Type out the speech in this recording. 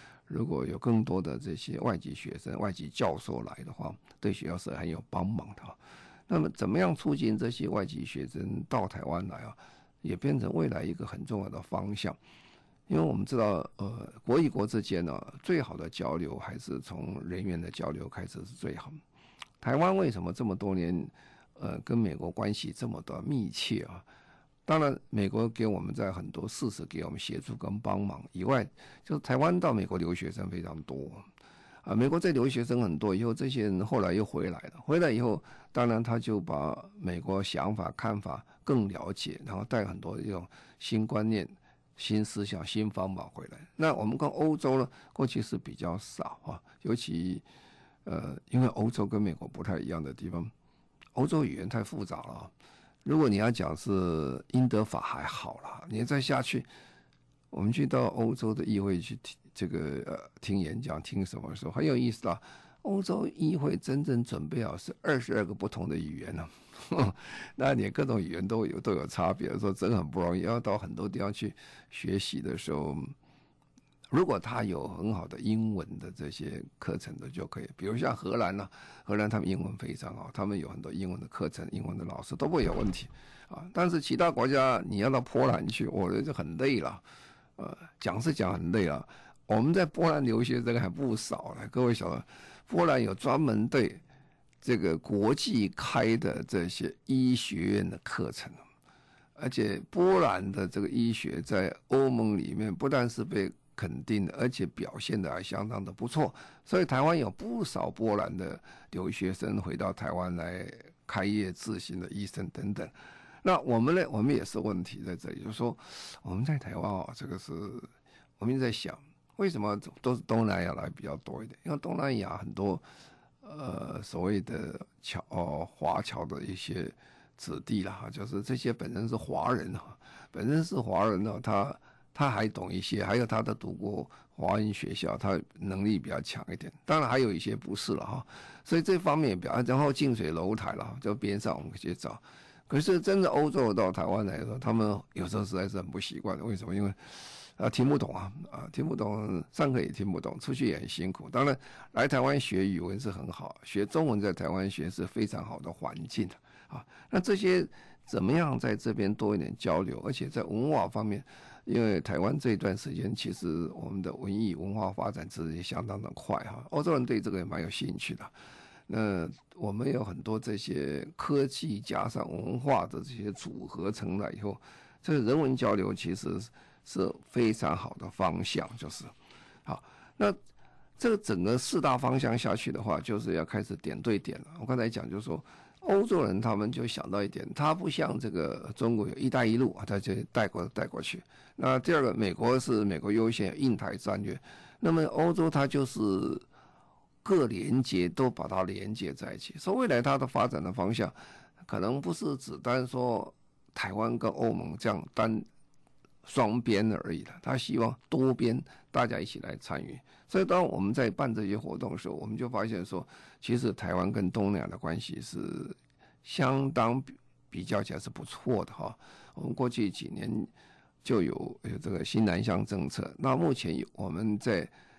如果有更多的这些外籍学生、外籍教授来的话，对学校是很有帮忙的。那么，怎么样促进这些外籍学生到台湾来啊？也变成未来一个很重要的方向。因为我们知道，呃，国与国之间呢，最好的交流还是从人员的交流开始是最好。台湾为什么这么多年，呃，跟美国关系这么的密切啊？当然，美国给我们在很多事实给我们协助跟帮忙以外，就是台湾到美国留学生非常多，啊，美国这留学生很多，以后这些人后来又回来了，回来以后，当然他就把美国想法看法更了解，然后带很多这种新观念、新思想、新方法回来。那我们跟欧洲呢，过去是比较少啊，尤其呃，因为欧洲跟美国不太一样的地方，欧洲语言太复杂了。如果你要讲是英德法还好啦，你再下去，我们去到欧洲的议会去听这个呃听演讲听什么时候很有意思啊。欧洲议会真正准备好是二十二个不同的语言呢，那你各种语言都有都有差别，说真的很不容易，要到很多地方去学习的时候。如果他有很好的英文的这些课程的就可以，比如像荷兰呢、荷兰他们英文非常好，他们有很多英文的课程，英文的老师都会有问题啊。但是其他国家你要到波兰去，我觉得就很累了，呃，讲是讲很累了。我们在波兰留学这个还不少呢，各位晓得，波兰有专门对这个国际开的这些医学院的课程，而且波兰的这个医学在欧盟里面不但是被肯定的，而且表现的还相当的不错，所以台湾有不少波兰的留学生回到台湾来开业自行的医生等等。那我们呢？我们也是问题在这里，就是说我们在台湾啊，这个是我们在想，为什么都是东南亚来比较多一点？因为东南亚很多呃所谓的侨哦华侨的一些子弟啦，就是这些本身是华人哈，本身是华人呢，他。他还懂一些，还有他的读过华英学校，他能力比较强一点。当然还有一些不是了哈，所以这方面也比较，然后近水楼台了，就边上我们可以找。可是真的欧洲到台湾来说，他们有时候实在是很不习惯的。为什么？因为啊听不懂啊啊听不懂，上课也听不懂，出去也很辛苦。当然来台湾学语文是很好，学中文在台湾学是非常好的环境啊。那这些怎么样在这边多一点交流？而且在文化方面，因为台湾这一段时间其实我们的文艺文化发展其实也相当的快哈。欧洲人对这个也蛮有兴趣的。那我们有很多这些科技加上文化的这些组合成了以后，这个人文交流其实是非常好的方向，就是好。那这个整个四大方向下去的话，就是要开始点对点了。我刚才讲就是说，欧洲人他们就想到一点，他不像这个中国有一带一路啊，他就带过带过去。那第二个，美国是美国优先印太战略，那么欧洲它就是。各连接都把它连接在一起，所以未来它的发展的方向，可能不是只单说台湾跟欧盟这样单双边而已的，他希望多边大家一起来参与。所以当我们在办这些活动的时候，我们就发现说，其实台湾跟东南亚的关系是相当比比较起来是不错的哈。我们过去几年就有有这个新南向政策，那目前有我们在。